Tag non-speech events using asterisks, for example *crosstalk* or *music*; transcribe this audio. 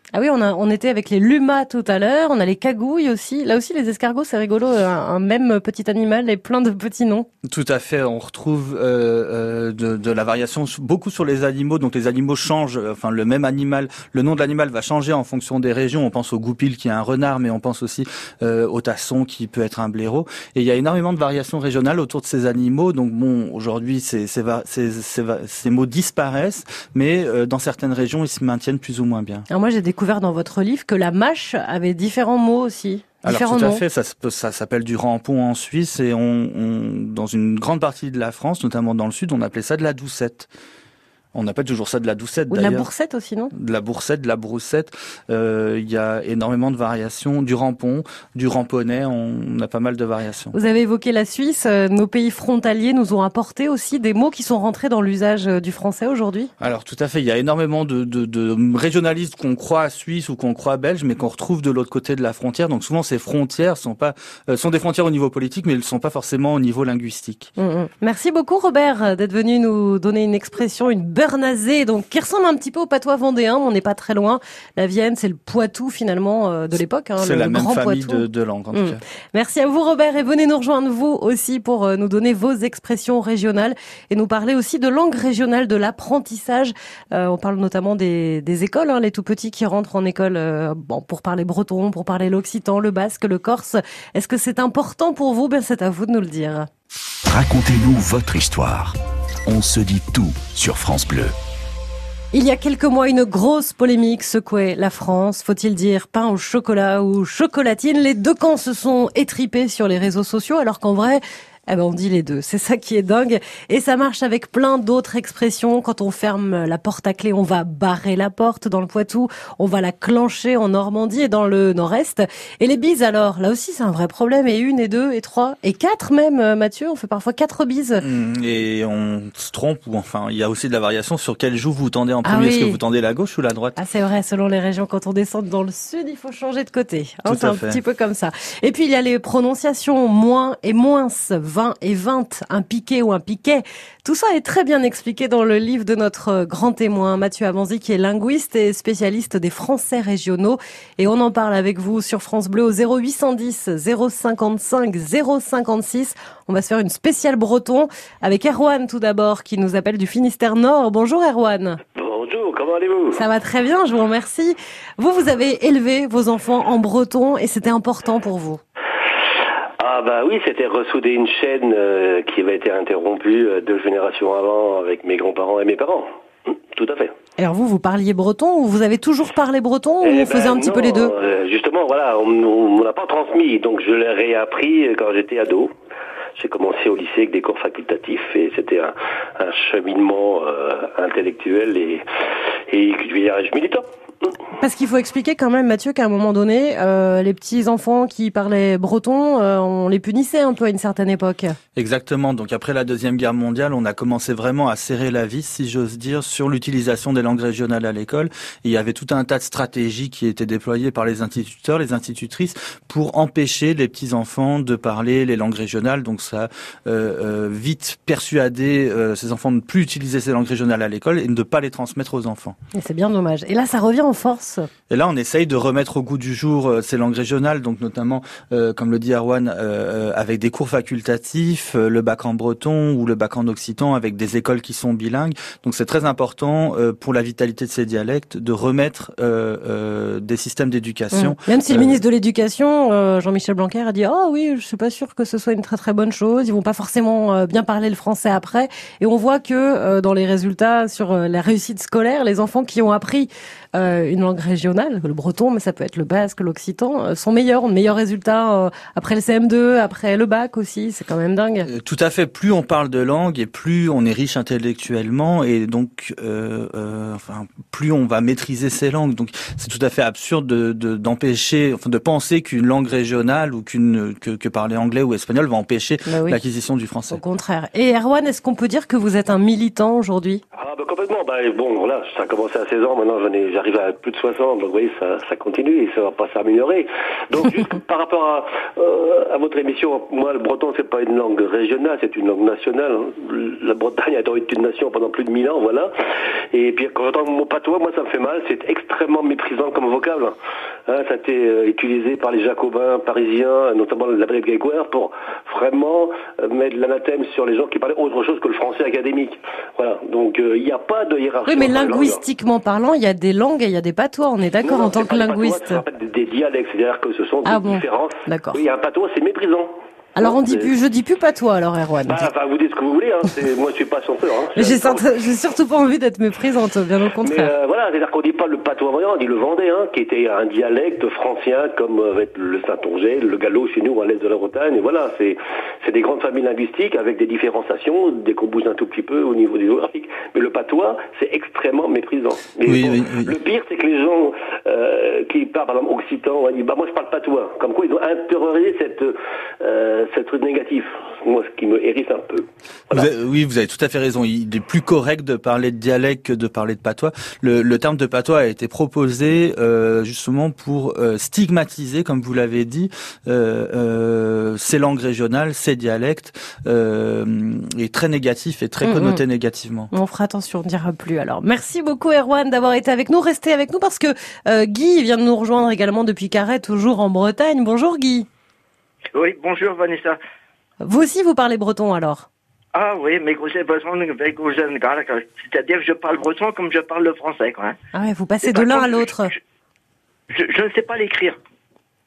Ah oui, on, a, on était avec les lumas tout à l'heure, on a les cagouilles aussi. Là aussi, les escargots, c'est rigolo, un, un même petit animal et plein de petits noms. Tout à fait, on retrouve euh, euh, de, de la variation beaucoup sur les animaux. Donc les animaux changent, euh, enfin le même animal, le nom de l'animal va changer en fonction des régions. On pense au goupil qui est un renard, mais on pense aussi euh, au tasson qui peut être un blaireau. Et il y a énormément de variations régionales autour de ces animaux. Donc bon, aujourd'hui ces, mots disparaissent, mais euh, dans certaines régions ils se maintiennent plus ou moins bien. Alors moi, j'ai découvert dans votre livre que la mâche avait différents mots aussi. Alors tout à fait, ça, s'appelle du rampon en Suisse et on, on- dans une grande partie de la France, notamment dans le sud, on appelait ça de la doucette. On appelle toujours ça de la doucette Ou de la boursette aussi, non? De la boursette, de la broussette. Euh, Il y a énormément de variations. Du rampon, du ramponnet, on, a pas mal de variations. Vous avez évoqué la Suisse. euh, Nos pays frontaliers nous ont apporté aussi des mots qui sont rentrés dans l'usage euh, du français aujourd'hui. Alors tout à fait, il y a énormément de, de, de régionalistes qu'on croit suisses ou qu'on croit belges, mais qu'on retrouve de l'autre côté de la frontière. Donc souvent ces frontières sont pas euh, sont des frontières au niveau politique, mais elles ne sont pas forcément au niveau linguistique. Mm, mm. Merci beaucoup Robert d'être venu nous donner une expression, une bernazée, donc qui ressemble un petit peu au patois vendéen, mais on n'est pas très loin. La Vienne, c'est le Poitou finalement euh, de l'époque, hein, C'est le la même grand famille Poitou. de, de langues en tout Mm. cas. Merci à vous Robert et venez nous rejoindre vous aussi pour euh, nous donner vos expressions régionales et nous parler aussi de langue régionale, de l'apprentissage. Euh, on parle notamment des, des écoles, hein, les tout petits qui rentrent en école bon, pour parler breton, pour parler l'occitan, le basque, le corse. Est-ce que c'est important pour vous? Ben c'est à vous de nous le dire. Racontez-nous votre histoire. On se dit tout sur France Bleu. Il y a quelques mois, une grosse polémique secouait la France. Faut-il dire pain au chocolat ou chocolatine? Les deux camps se sont étripés sur les réseaux sociaux, alors qu'en vrai, Eh ben on dit les deux, c'est ça qui est dingue. Et ça marche avec plein d'autres expressions. Quand on ferme la porte à clé, on va barrer la porte dans le Poitou, on va la clencher en Normandie et dans le Nord-Est. Et les bises alors, là aussi c'est un vrai problème. Et une, et deux, et trois, et quatre même, euh, Mathieu, on fait parfois quatre bises. Mmh, et on se trompe, ou enfin il y a aussi de la variation sur quelle joue vous tendez en Ah premier. Est-ce que vous tendez la gauche ou la droite? Ah c'est vrai, selon les régions, quand on descend dans le sud, il faut changer de côté. Hein, c'est un fait. petit peu comme ça. Et puis il y a les prononciations moins et moins, 20 et 20, un piquet ou un piquet. Tout ça est très bien expliqué dans le livre de notre grand témoin Mathieu Avanzi qui est linguiste et spécialiste des français régionaux. Et on en parle avec vous sur France Bleu au 0810 055 056. On va se faire une spéciale breton avec Erwan tout d'abord qui nous appelle du Finistère Nord. Bonjour Erwan. Bonjour, comment allez-vous? Ça va très bien, je vous remercie. Vous, vous avez élevé vos enfants en breton et c'était important pour vous? Ah bah oui, c'était ressouder une chaîne euh, qui avait été interrompue euh, deux générations avant avec mes grands-parents et mes parents. Hum, Tout à fait. Alors vous, vous parliez breton ou vous avez toujours parlé breton ou Eh vous faisiez ben un petit peu les deux? euh, Justement, voilà, on ne l'a pas transmis, donc je l'ai réappris quand j'étais ado. J'ai commencé au lycée avec des cours facultatifs et c'était un, un cheminement intellectuel et, et je dirais, militant. Parce qu'il faut expliquer quand même, Mathieu, qu'à un moment donné, euh, les petits enfants qui parlaient breton, euh, on les punissait un peu à une certaine époque. Exactement. Donc après la deuxième guerre mondiale, on a commencé vraiment à serrer la vis, si j'ose dire, sur l'utilisation des langues régionales à l'école. Il y avait tout un tas de stratégies qui étaient déployées par les instituteurs, les institutrices, pour empêcher les petits enfants de parler les langues régionales. Donc ça a euh, euh, vite persuadé ces enfants de ne plus utiliser ces langues régionales à l'école et de ne pas les transmettre aux enfants. Et c'est bien dommage. Et là, ça revient en force. Et là, on essaye de remettre au goût du jour euh, ces langues régionales, donc notamment, euh, comme le dit Erwan, euh, avec des cours facultatifs, euh, le bac en breton ou le bac en occitan, avec des écoles qui sont bilingues. Donc c'est très important pour la vitalité de ces dialectes de remettre des systèmes d'éducation. Mm. Même si le ministre de l'Éducation, Jean-Michel Blanquer, a dit oh oui, je suis pas sûr que ce soit une très très bonne chose. Ils vont pas forcément bien parler le français après. Et on voit que dans les résultats sur la réussite scolaire, les enfants qui ont appris euh, une langue régionale, le breton, mais ça peut être le basque, l'occitan, euh, sont meilleurs, ont de meilleurs résultats euh, après le CM2, après le bac aussi. C'est quand même dingue. Euh, Tout à fait. Plus on parle de langue et plus on est riche intellectuellement et donc euh, euh, enfin plus on va maîtriser ces langues. Donc c'est tout à fait absurde de de- d'empêcher, enfin de penser qu'une langue régionale ou qu'une que, que parler anglais ou espagnol va empêcher Bah oui. l'acquisition du français. Au contraire. Et Erwan, est-ce qu'on peut dire que vous êtes un militant aujourd'hui? Ah bah complètement, bah, bon voilà, ça a commencé à 16 ans, maintenant j'en ai, j'arrive à plus de 60, donc vous voyez, ça, ça continue et ça va pas s'améliorer. Donc juste *laughs* par rapport à, euh, à votre émission, moi le breton c'est pas une langue régionale, c'est une langue nationale. hein. La Bretagne a été une nation pendant plus de 1000 ans, voilà. Et puis quand j'entends le mot patois, moi ça me fait mal, c'est extrêmement méprisant comme vocable. Hein, ça a été euh, utilisé par les jacobins parisiens, notamment la brigade Grégoire, pour vraiment euh, mettre l'anathème sur les gens qui parlaient autre chose que le français académique. Voilà, donc il n'y a pas de hiérarchie. Oui, mais linguistiquement parlant, il y a des langues et il y a des patois. On est d'accord en tant que patois, linguiste. s'appelle des, dialectes, c'est-à-dire que ce sont Ah des bon, différences. d'accord. Oui, un patois, c'est méprisant. Alors on dit plus, je dis plus patois alors Erwan. Ah, enfin, vous dites ce que vous voulez, hein. c'est- moi je suis pas chanteur. Hein. Mais J'ai surtout, pas envie d'être méprisante, bien au Mais contraire. euh, voilà, c'est-à-dire qu'on dit pas le patois voyant, on dit le vendéen, qui était un dialecte francien comme euh, avec le saint-ongais, le gallo chez nous à l'est de la Bretagne. Et voilà, c'est c'est des grandes familles linguistiques avec des différenciations, dès qu'on bouge un tout petit peu au niveau des géographiques. Mais le patois, c'est extrêmement méprisant. Mais Oui, bon, oui, oui. Le pire, c'est que les gens euh, qui parlent par exemple occitan, on dit bah moi je parle patois. Comme quoi ils ont intériorisé cette cette truc négatif. Moi, ce qui me hérisse un peu. Vous avez- oui, vous avez tout à fait raison. Il est plus correct de parler de dialecte que de parler de patois. Le, le terme de patois a été proposé euh, justement pour euh, stigmatiser, comme vous l'avez dit, euh, euh, ces langues régionales, ces dialectes, euh, et très négatif et très connoté négativement. On fera attention, on ne dira plus alors. Merci beaucoup Erwan d'avoir été avec nous. Restez avec nous parce que euh, Guy vient de nous rejoindre également depuis Carré, toujours en Bretagne. Bonjour Guy. Oui, bonjour Vanessa. Vous aussi vous parlez breton alors Ah oui, mais C'est-à-dire que je parle breton comme je parle le français, quoi. hein. Ah ouais, vous passez de l'un à l'autre. Je, je ne sais pas l'écrire.